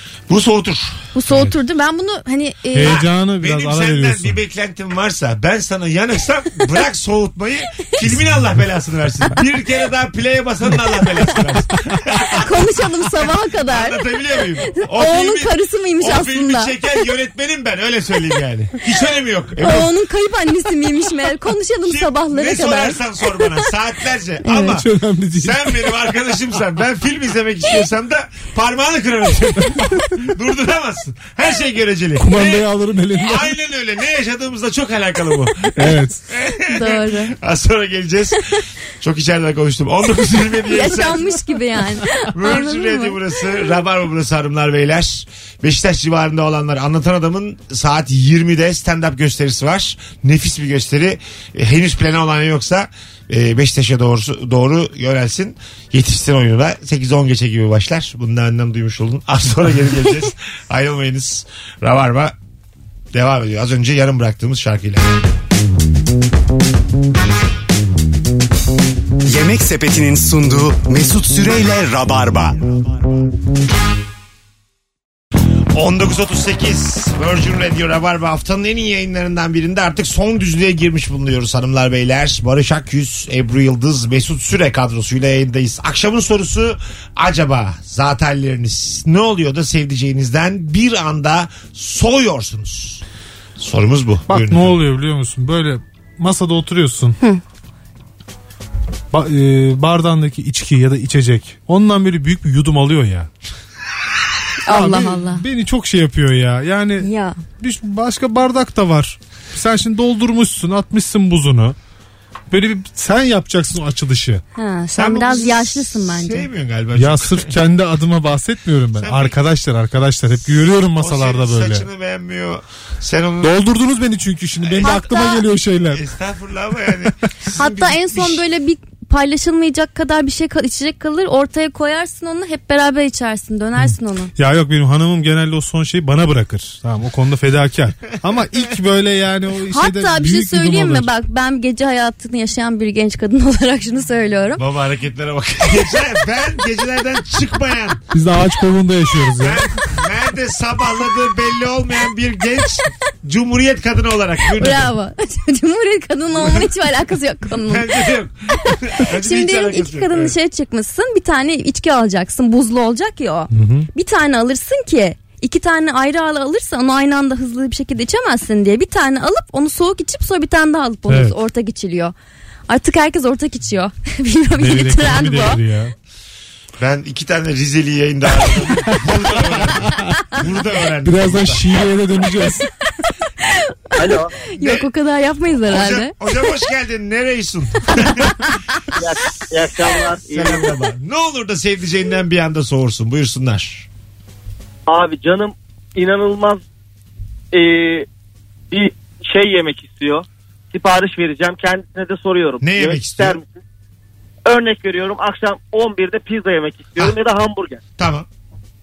Bu soğutur. Bu soğuturdu ben bunu hani... e, Heyecanı biraz Benim ara senden veriyorsun. bir beklentim varsa ben sana yanıksam bırak soğutmayı filmin Allah belasını versin. Bir kere daha play'e basanın Allah belasını versin. konuşalım sabaha kadar. Anlatabiliyor muyum? Oğlun karısı mıymış o filmi aslında? çeken yönetmenim ben öyle söyleyeyim yani. Hiç önemi yok. O onun kayıp annesi miymiş meğer? Konuşalım Kim sabahlara ne kadar. sorarsan sor bana saatlerce ama Hiç önemli değil. sen benim arkadaşımsan ben film izlemek istiyorsam da parmağını kırarım seni. Durduramazsın. Her şey göreceli. Kumandayı Ne- alırım elinden. Aynen öyle. Ne yaşadığımızla çok alakalı bu. evet. Doğru. Az sonra geleceğiz. Çok içeriden konuştum. 19.27 yayın saati. Yaşanmış gibi yani. Anladın Virgin Radio mı? burası. Rabarba burası hanımlar beyler. Beşiktaş civarında olanlar anlatan adamın saat 20'de stand-up gösterisi var. Nefis bir gösteri. E, henüz planı olan yoksa e, Beşiktaş'a doğrusu, doğru yönelsin. Yetişsin oyunu da. 8-10 geçe gibi başlar. Bunu da önden duymuş olun. Az sonra geri geleceğiz. Ayrılmayınız. Rabarba devam ediyor. Az önce yarım bıraktığımız şarkıyla. Yemek Sepeti'nin sunduğu Mesut Süreyle Rabarba. 19.38 Virgin Radio Rabarba haftanın en iyi yayınlarından birinde artık son düzlüğe girmiş bulunuyoruz hanımlar beyler. Barış Akyüz, Ebru Yıldız, Mesut Süre kadrosuyla yayındayız. Akşamın sorusu acaba zatenleriniz ne oluyor da sevdiceğinizden bir anda soğuyorsunuz? Sorumuz bu. Bak Buyurun ne efendim. oluyor biliyor musun? Böyle masada oturuyorsun. Ba- e, bardağındaki içki ya da içecek. Ondan böyle büyük bir yudum alıyor ya. Allah Abi, Allah. Beni çok şey yapıyor ya. Yani Ya. bir başka bardak da var. Sen şimdi doldurmuşsun, atmışsın buzunu. Böyle bir sen yapacaksın o açılışı. Ha, sen, Sen biraz bunu yaşlısın bence. Sevmiyorsun galiba. Ya sırf kendi adıma bahsetmiyorum ben. Sen- arkadaşlar, arkadaşlar hep görüyorum O senin masalarda böyle. Saçını beğenmiyor. Sen onu... Doldurdunuz beni çünkü şimdi benim de Hatta- aklıma geliyor şeyler. Estağfurullah ama yani. sizin Hatta bir- en son böyle bir paylaşılmayacak kadar bir şey kal- içecek kalır. Ortaya koyarsın onu hep beraber içersin. Dönersin onu. Ya yok benim hanımım genelde o son şeyi bana bırakır. Tamam o konuda fedakar. Ama ilk böyle yani o şeyde Hatta bir şey büyük yudum söyleyeyim mi? alır. Bak ben gece hayatını yaşayan bir genç kadın olarak şunu söylüyorum. Baba hareketlere bak. Gece, ben gecelerden çıkmayan Biz de ağaç kolunda yaşıyoruz ya. Ben nerede sabahladığı belli olmayan bir genç cumhuriyet kadını olarak. Buyurun efendim. Bravo. Cumhuriyet kadının olmanın hiçbir alakası yok konunun. Bence de yok. Bence de hiç Şimdi diyelim alakası iki yok. kadın Evet. dışarı çıkmışsın. Bir tane içki alacaksın. Buzlu olacak ya o. Bir tane alırsın ki iki tane ayrı alı alırsa onu aynı anda hızlı bir şekilde içemezsin diye. Bir tane alıp onu soğuk içip sonra bir tane daha alıp onu Evet. ortak içiliyor. Artık herkes ortak içiyor. Bilmiyorum Devir yeni trend ekonomi bu. devri ya. Ben iki tane Rizeli yayında aradım. Burada öğrendim. Burada öğrendim. Birazdan şiireye de döneceğiz. Alo. Yok o kadar yapmayız Hocam, herhalde. hocam hoş geldin. Nereysin? İyi, ak- iyi akşamlar. İyi- Selam baba. Ne olur da sevdiceğinden bir anda soğursun. Buyursunlar. Abi canım inanılmaz e, bir şey yemek istiyor. Sipariş vereceğim. Kendisine de soruyorum. Ne yemek istiyor? misin? Örnek veriyorum akşam 11'de pizza yemek istiyorum Ah. ya da hamburger. Tamam.